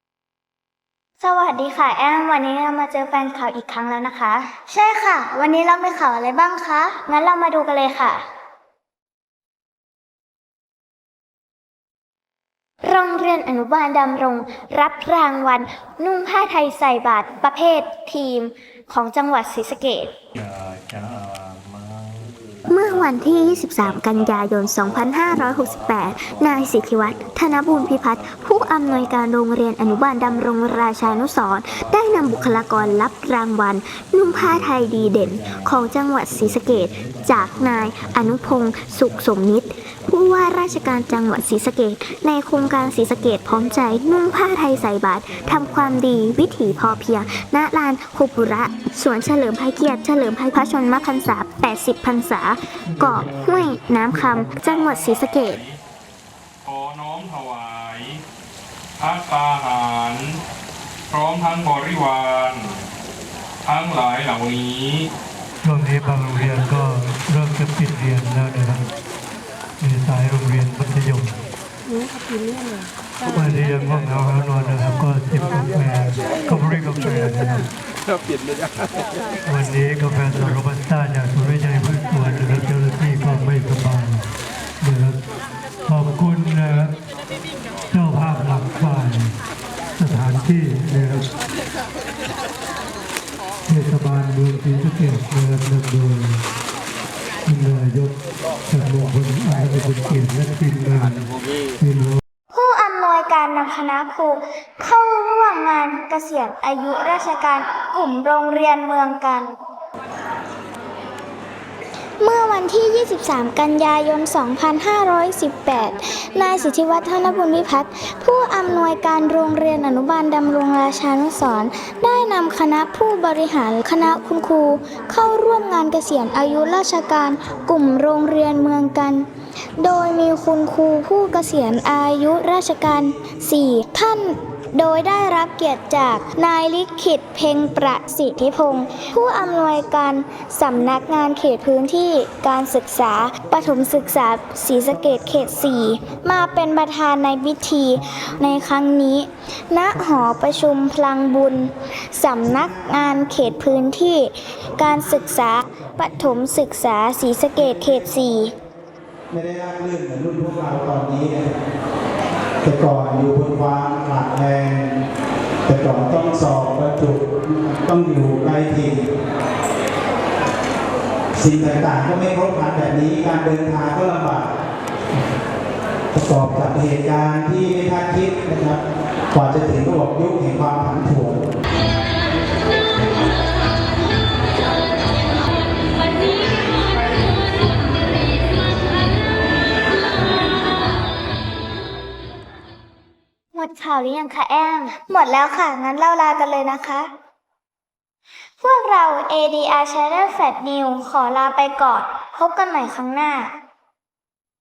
สวัสดีค่ะแอมวันนี้เรามาเจอแฟนข่าวอีกครั้งแล้วนะคะ ใช่ค่ะ วันนี้เรามีข่าวอะไรบ้างคะงั้นเรามาดูกันเลยค่ะ โรงเรียนอนุบาลดำรง รับรางวัล นุ่งผ้าไทยใส่บาตรประเภททีมของจังหวัดศรีสะเกษ วันที่ 23 กันยายน 2568 นายสิทธิวัฒน์ ธนบุญพิพัฒน์ ผู้อำนวยการโรงเรียนอนุบาลดำรงราชานุสรณ์ได้นำบุคลากรรับรางวัล นุ่งผ้าไทยดีเด่น ของจังหวัดศรีสะเกษจากนายอนุพงศ์สุขสมนิต ผู้ว่าราชการจังหวัดศรีสะเกษในโครงการศรีสะเกษพร้อมใจนุ่งผ้าไทยใส่บาตรทำความดีวิถีพอเพียงณลานคุปุระสวนเฉลิมพระเกียรติเฉลิมพระชนมพรรษา 80พรรษาเกาะห้วยน้ำคำจังหวัดศรีสะเกษขอน้อมถวายพัตตาหาร พร้อมทั้งบริวาร ทั้งหลายเหล่านี้ช่วงนี้บางโรงเรียนก็เริ่มจะปิดเรียนแล้วนะครับมีสายโรงเรี ยนมัธยมวันนี้ยังง่วงเหงาแล้วนอนนะครับก็จิบกาแฟก็บริกาแฟนะครับวันนี้กาแฟสโรบัสต้าจากสุริยัยพืชสวนนะครับเจ้าหน้าที่ก็ไม่สบายนะครับขอบคุณนะครับเจ้าภาพหลักฝ่ายสถานที่นะครับเทศบาลเมืองศรีสะเกษนะครับนำโดย ท่านนายกท่านมงคลอาภรณ์เกียรติและทีมงานที่รู้ผู้อำนวยการนำคณะครูเข้าร่วมงานเกษียณอายุราชการกลุ่มโรงเรียนเมืองกัน เมื่อวันที่ 23 กันยายน 2518 นายสิทธิวัฒน์ธนบุญวิพัฒน์ผู้อำนวยการโรงเรียนอนุบาลดำรงราชานุสรณ์ได้นำคณะผู้บริหารคณะคุณครู เข้าร่วมงานเกษียณอายุราชการกลุ่มโรงเรียนเมืองกัน โดยมีคุณครูผู้เกษียณอายุราชการ 4 ท่าน โดยได้รับเกียรติจากนายลิขิตเพ็งประสิทธิพงศ์ผู้อำนวยการสำนักงานเขตพื้นที่การศึกษาประถมศึกษาศรีสะเกดเขต 4 มาเป็นประธานในพิธีในครั้งนี้ ณหอประชุมพลังบุญสำนักงานเขตพื้นที่การศึกษาประถมศึกษาศรีสะเกดเขต 4 ไม่ได้ราบรื่นเหมือนรุ่นพวกเราตอนนี้ แต่ก่อนอยู่บนความขาดแรงแต่ก่อนต้องสอบบรรจุต้องอยู่ใกล้ถิ่นสิ่งต่างๆก็ไม่ครบครันแบบนี้การเดินทางก็ลำบากประกอบกับเหตุการณ์ที่ไม่คาดคิดนะครับ กว่าจะถึงระบบยุคแห่งความผันผวน ข่าวหรือยังคะแอม หมดแล้วค่ะ งั้นเล่าลากันเลยนะคะ พวกเรา ADR Channel Fat New ขอลาไปก่อน พบกันใหม่ครั้งหน้า